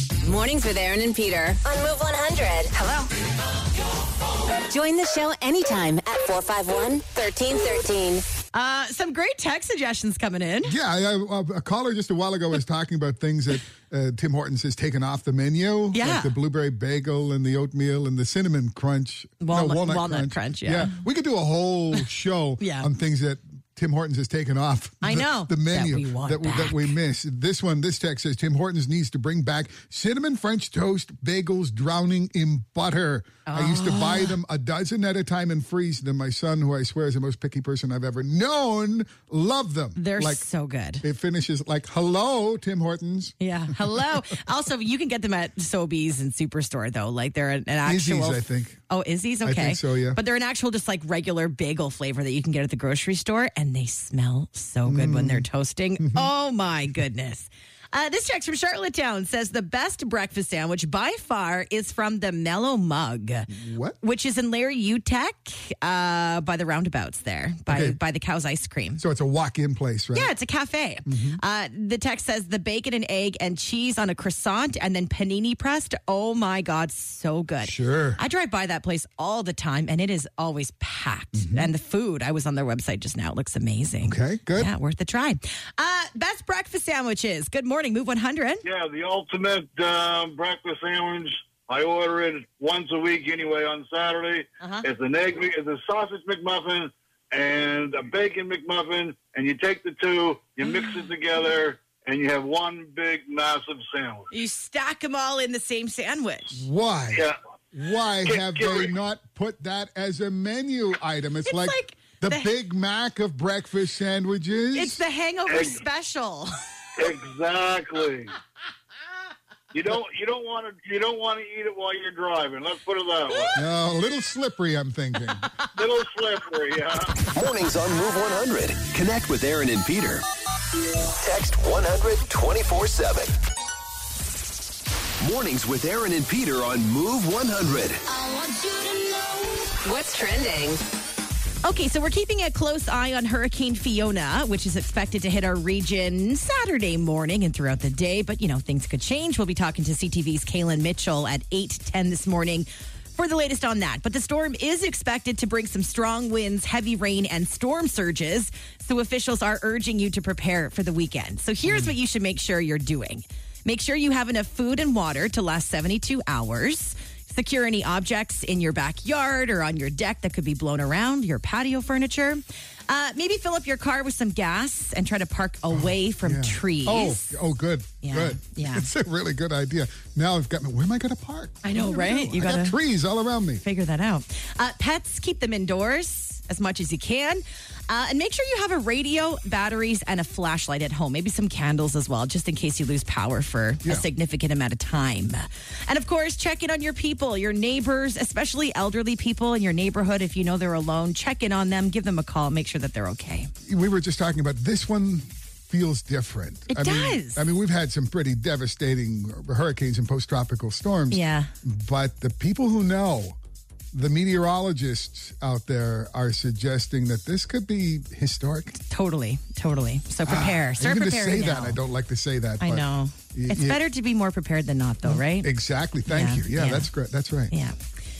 Mornings with Aaron and Peter on Move 100. Hello. Join the show anytime at 451 1313. Uh, some great text suggestions coming in. Yeah, I, I, a caller just a while ago was talking about things that uh, Tim Hortons has taken off the menu, Yeah. like the blueberry bagel and the oatmeal and the cinnamon crunch, Walnut- walnut crunch, yeah. we could do a whole show Yeah. on things that Tim Hortons has taken off. I the- know. the menu That we want that, that we miss. This one, this text says Tim Hortons needs to bring back cinnamon French toast bagels drowning in butter. I used to Ah. buy them a dozen at a time and freeze them. My son, who I swear is the most picky person I've ever known, loved them. They're like so good. it finishes like hello, Tim Hortons. Yeah. Hello. also, you can get them at Sobeys and Superstore though. Like they're an, an Izzy's, actual. I think. Oh, Izzy's okay. think so, yeah. But they're an actual, just like regular bagel flavor that you can get at the grocery store, and they smell so good when Mm. they're Mm-hmm. toasting. oh my goodness. Uh, this text from Charlottetown says the best breakfast sandwich by far is from the Mellow Mug, What? which is in Larry Utech uh, by the roundabouts there, by Okay. by the cow's ice cream. So it's a walk-in place, right? Yeah, it's a cafe. Mm-hmm. Uh, the text says the bacon and egg and cheese on a croissant and then panini pressed. Oh my God, so good. Sure. I drive by that place all the time and it is always packed. And the food, I was on their website just now, it looks amazing. Mm-hmm. Okay, good. Yeah, worth a try. Uh, best breakfast sandwiches. Good morning, Move 100. Yeah, the ultimate uh, breakfast sandwich. I order it once a week anyway on Saturday. Uh-huh. It's an egg, it's a sausage McMuffin and a bacon McMuffin, and you take the two, you mix it together, and you have one big massive sandwich. You stack them all in the same sandwich. Why? Yeah, Why Get- have get they rid- not put that as a menu item? It's, It's like, like the, the- Big Mac of breakfast sandwiches. It's the hangover Egg. special. exactly. You don't you don't want to you don't want to eat it while you're driving. Let's put it that way. No, a little slippery, I'm thinking. Little slippery, yeah. Mornings on Move 100. Connect with Aaron and Peter. Text 100 24 7. Mornings with Aaron and Peter on Move 100. What's trending? Okay, so we're keeping a close eye on Hurricane Fiona, which is expected to hit our region Saturday morning and throughout the day. But you know, things could change. We'll be talking to CTV's Kaylin Mitchell at eight ten this morning for the latest on that. But the storm is expected to bring some strong winds, heavy rain, and storm surges. So officials are urging you to prepare for the weekend. So here's what you should make sure you're doing: make sure you have enough food and water to last 72 hours. Secure any objects in your backyard or on your deck that could be blown around, your patio furniture. Uh, maybe fill up your car with some gas and try to park away from Yeah. trees. Oh, oh, good, Yeah, good. yeah. it's a really good idea. Now I've got. Where am I going to park? I know, right? You I got gotta trees all around me. figure that out. Uh, pets, keep them indoors as much as you can. Uh, and make sure you have a radio, batteries, and a flashlight at home. Maybe some candles as well, just in case you lose power for a Yeah. significant amount of time. And of course, check in on your people, your neighbors, especially elderly people in your neighborhood. If you know they're alone, check in on them, give them a call, make sure that they're okay. we were just talking about this one feels different. It I mean, does. I mean, we've had some pretty devastating hurricanes and post tropical storms. Yeah. But the people who know, the meteorologists out there are suggesting that this could be historic. Totally, totally. So Ah, prepare. Start Even to preparing. say now. that, I don't like to say that. I but know. y- It's y- better to be more prepared than not, though, right? Exactly. Thank Yeah, you. Yeah, yeah. that's great. That's right. Yeah.